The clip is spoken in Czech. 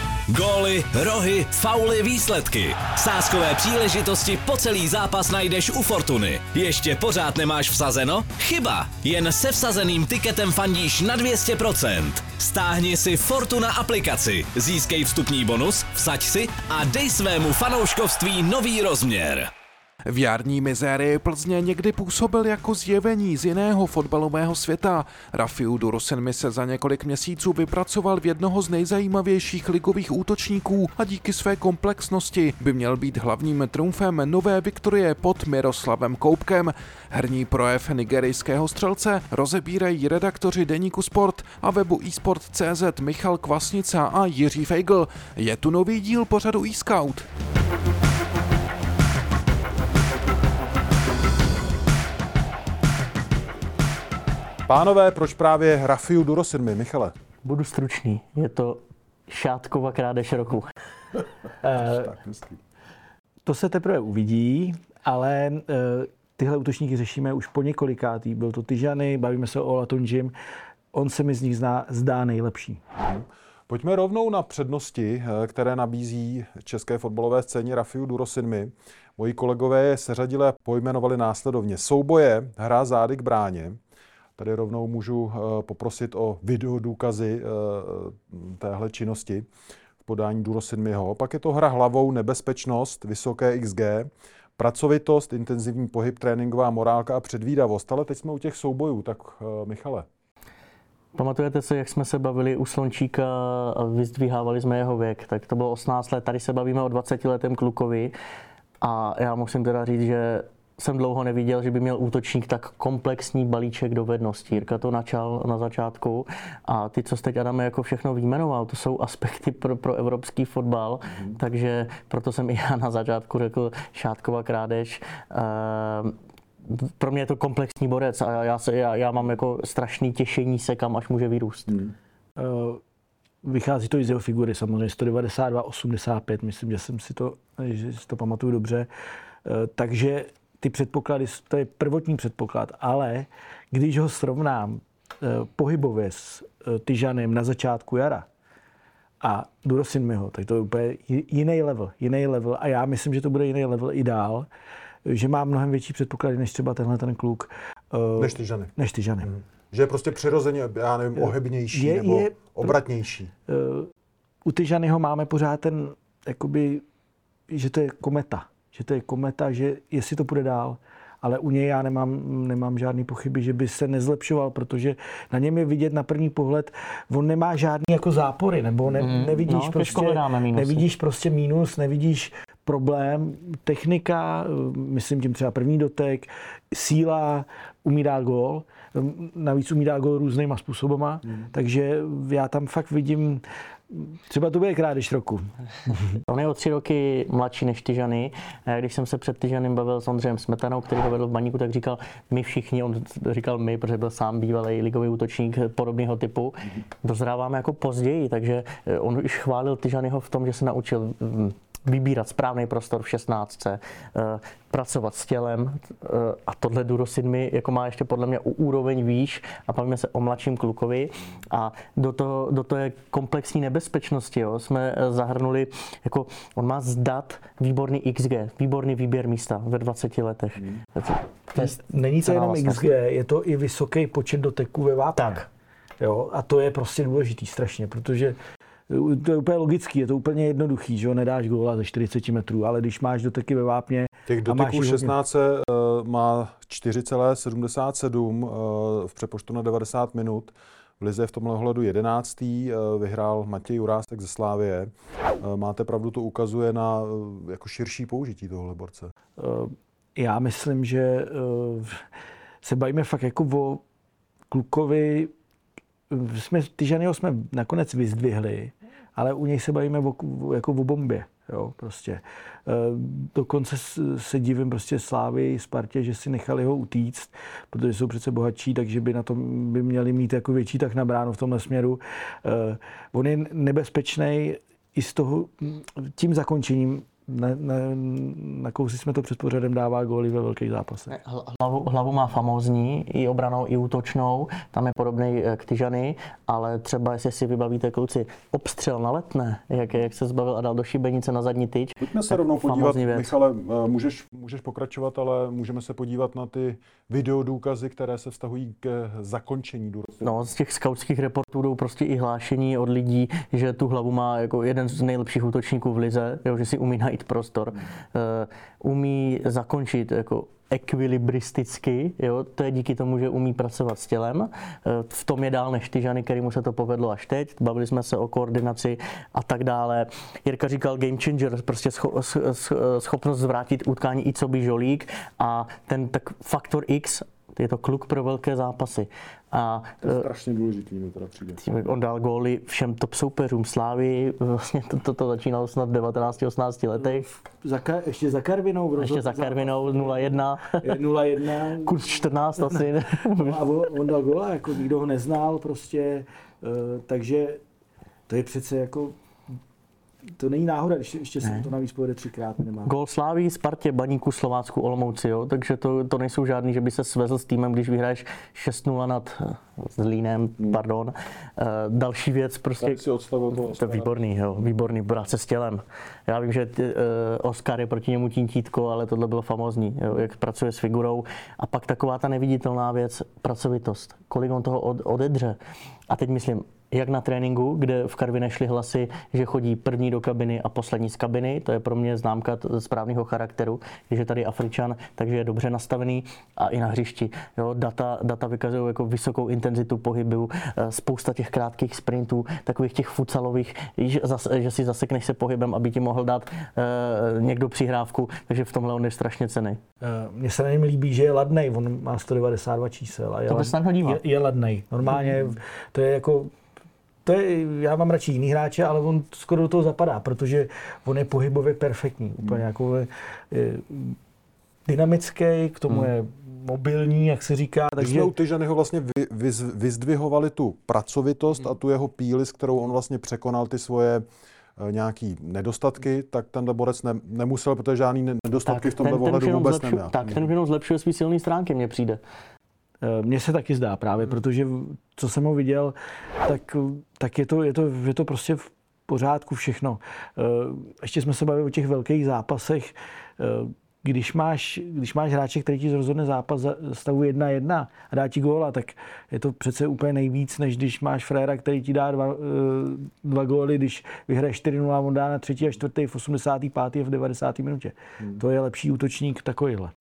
Góly, rohy, fauly, výsledky. Sázkové příležitosti po celý zápas najdeš u Fortuny. Ještě pořád nemáš vsazeno? Chyba! Jen se vsazeným tiketem fandíš na 200%. Stáhni si Fortuna aplikaci, získej vstupní bonus, vsaď si a dej svému fanouškovství nový rozměr. V jarní mizérii Plzně někdy působil jako zjevení z jiného fotbalového světa. Rafiu Durosenmi se za několik měsíců vypracoval v jednoho z nejzajímavějších ligových útočníků a díky své komplexnosti by měl být hlavním trumfem nové Viktorie pod Miroslavem Koupkem. Herní projev nigerijského střelce rozebírají redaktoři Deníku Sport a webu eSport.cz Michal Kvasnica a Jiří Feigl. Je tu nový díl pořadu eScout. Pánové, proč právě Rafiu Durosinmi, Michale? Budu stručný. Je to šátkova krádež roku. Eh, to se teprve uvidí, ale eh, tyhle útočníky řešíme už po několikátý. Byl to Tyžany, bavíme se o Olatunžim. On se mi z nich zná, zdá nejlepší. Pojďme rovnou na přednosti, eh, které nabízí české fotbalové scéně Rafiu Durosinmi. Moji kolegové je seřadili a pojmenovali následovně. Souboje, hra zády k bráně, Tady rovnou můžu eh, poprosit o video důkazy eh, téhle činnosti v podání Durosinmiho. Pak je to hra hlavou, nebezpečnost, vysoké XG, pracovitost, intenzivní pohyb, tréninková morálka a předvídavost. Ale teď jsme u těch soubojů, tak eh, Michale. Pamatujete se, jak jsme se bavili u Slončíka a vyzdvihávali jsme jeho věk, tak to bylo 18 let, tady se bavíme o 20 letém klukovi a já musím teda říct, že jsem dlouho neviděl, že by měl útočník tak komplexní balíček dovedností. Jirka to načal na začátku a ty, co jste teď Adame jako všechno výjmenoval, to jsou aspekty pro, pro evropský fotbal, mm. takže proto jsem i já na začátku řekl šátková krádež. Ehm, pro mě je to komplexní borec a já, se, já, já mám jako strašný těšení se, kam až může vyrůst. Mm. Uh, vychází to i z jeho figury samozřejmě, 192, 85, myslím, že jsem si to, že si to pamatuju dobře. Uh, takže ty předpoklady, to je prvotní předpoklad, ale když ho srovnám eh, pohybově s eh, Tyžanem na začátku jara a Durosinmiho, tak to je úplně jiný level, jiný level a já myslím, že to bude jiný level i dál, že má mnohem větší předpoklady než třeba tenhle ten kluk. Eh, než Tyžany. Než Tyžany. Hmm. Že je prostě přirozeně, já nevím, ohebnější je, nebo je, obratnější. U Tyžanyho máme pořád ten, jakoby, že to je kometa že to je kometa, že jestli to půjde dál, ale u něj já nemám, nemám žádný pochyby, že by se nezlepšoval, protože na něm je vidět na první pohled, on nemá žádný jako zápory, nebo ne, mm, nevidíš, no, prostě, nevidíš prostě mínus, nevidíš problém, technika, myslím tím třeba první dotek, síla, umí dát gól, navíc umí dát gól různýma způsobama, mm. takže já tam fakt vidím Třeba to bude krádež roku. On je o tři roky mladší než Tyžany. Když jsem se před Tyžanem bavil s Ondřejem Smetanou, který ho vedl v Baníku, tak říkal, my všichni, on říkal my, protože byl sám bývalý ligový útočník podobného typu, dozráváme jako později, takže on už chválil Tyžanyho v tom, že se naučil vybírat správný prostor v 16, eh, pracovat s tělem eh, a tohle Durosin mi jako má ještě podle mě úroveň výš a bavíme se o mladším klukovi a do toho, do toho je komplexní nebezpečnosti. Jo. Jsme eh, zahrnuli, jako on má zdat výborný XG, výborný výběr místa ve 20 letech. Hmm. To je Není to jenom XG, je to i vysoký počet doteků ve vápně. Tak. Jo, a to je prostě důležitý strašně, protože to je úplně logický, je to úplně jednoduchý, že jo, nedáš góla ze 40 metrů, ale když máš doteky ve vápně... Těch doteků 16 hodně... Eh, má 4,77 eh, v přepoštu na 90 minut. V Lize v tomhle ohledu 11. Eh, vyhrál Matěj Jurásek ze Slávie. Máte pravdu, to ukazuje na jako širší použití tohohle borce. Já myslím, že se bavíme fakt jako o klukovi, jsme, Tyžanyho jsme nakonec vyzdvihli, ale u něj se bavíme o, jako o bombě. Jo, prostě. E, dokonce se divím prostě Slávy, Spartě, že si nechali ho utíct, protože jsou přece bohatší, takže by na tom by měli mít jako větší tak na bránu v tomhle směru. E, on je nebezpečný i z toho, tím zakončením ne, ne, nakousli jsme to před pořadem, dává góly ve velkých zápasech. Hlavu, hlavu má famózní, i obranou, i útočnou, tam je podobný eh, k Tyžany, ale třeba, jestli si vybavíte kluci, obstřel na letné, jak, jak se zbavil a dal do šibenice na zadní tyč. Pojďme se rovnou podívat, věc. Michale, eh, můžeš, můžeš pokračovat, ale můžeme se podívat na ty videodůkazy, které se vztahují k zakončení Durosu. No, z těch skautských reportů jdou prostě i hlášení od lidí, že tu hlavu má jako jeden z nejlepších útočníků v lize, jo, že si umí najít prostor, uh, umí zakončit jako ekvilibristicky, jo, to je díky tomu, že umí pracovat s tělem. Eh, v tom je dál než Tyžany, kterýmu se to povedlo až teď. Bavili jsme se o koordinaci a tak dále. Jirka říkal game changer, prostě schopnost zvrátit utkání i co by žolík a ten tak faktor X je to kluk pro velké zápasy. A, to je strašně důležitý, mi teda přijde. On dal góly všem top soupeřům Slávy, vlastně to, to, to začínalo snad v 19-18 letech. Za, ještě za Karvinou. Ještě za Karvinou 0-1. 0-1. Kurs 14 asi. no a on, on dal góla, jako nikdo ho neznal prostě, uh, takže to je přece jako to není náhoda, když ještě se to navíc povede třikrát. Nemá. Gol Sláví, Spartě, Baníku, Slovácku, Olomouci, jo? takže to, to nejsou žádný, že by se svezl s týmem, když vyhraješ 6-0 nad Zlínem, hmm. pardon. Uh, další věc, prostě... Tak si odstavil to, to je výborný, jo, výborný, práce s tělem. Já vím, že uh, Oscar je proti němu tintítko, ale tohle bylo famózní, jo, jak pracuje s figurou. A pak taková ta neviditelná věc, pracovitost. Kolik on toho od, odedře. A teď myslím, jak na tréninku, kde v Karvi nešly hlasy, že chodí první do kabiny a poslední z kabiny. To je pro mě známka správného charakteru, že je tady Afričan, takže je dobře nastavený a i na hřišti. Jo, data, data vykazují jako vysokou intenzitu pohybu, eh, spousta těch krátkých sprintů, takových těch futsalových, že, že si zasekneš se pohybem, aby ti mohl dát uh, někdo přihrávku, takže v tomhle on je strašně cený. Uh, Mně se na něm líbí, že je ladnej, on má 192 čísel. A je to lad, je, je ladnej. Normálně to je jako to je, já mám radši jiný hráče, ale on skoro do toho zapadá, protože on je pohybově perfektní. Úplně hmm. jako je, je dynamický, k tomu hmm. je mobilní, jak se říká. Takže jsme u Tyžanyho vlastně vy, vyz, vyzdvihovali tu pracovitost hmm. a tu jeho píli, s kterou on vlastně překonal ty svoje e, nějaký nedostatky, tak ten Borec ne, nemusel, protože žádný nedostatky tak v tomhle ohledu vůbec neměl. Tak, ten jenom zlepšuje své silné stránky, mně přijde. Eh, mně se taky zdá právě, protože co jsem ho viděl, tak, tak je, to, je, to, je to prostě v pořádku všechno. Eh, ještě jsme se bavili o těch velkých zápasech, eh, když máš, když máš hráče, který ti rozhodne zápas za stavu 1-1 a dá ti góla, tak je to přece úplně nejvíc, než když máš fréra, který ti dá dva, dva góly, když vyhraje 4-0 a on dá na třetí a čtvrtý v 85. a v 90. minutě. Hmm. To je lepší útočník takovýhle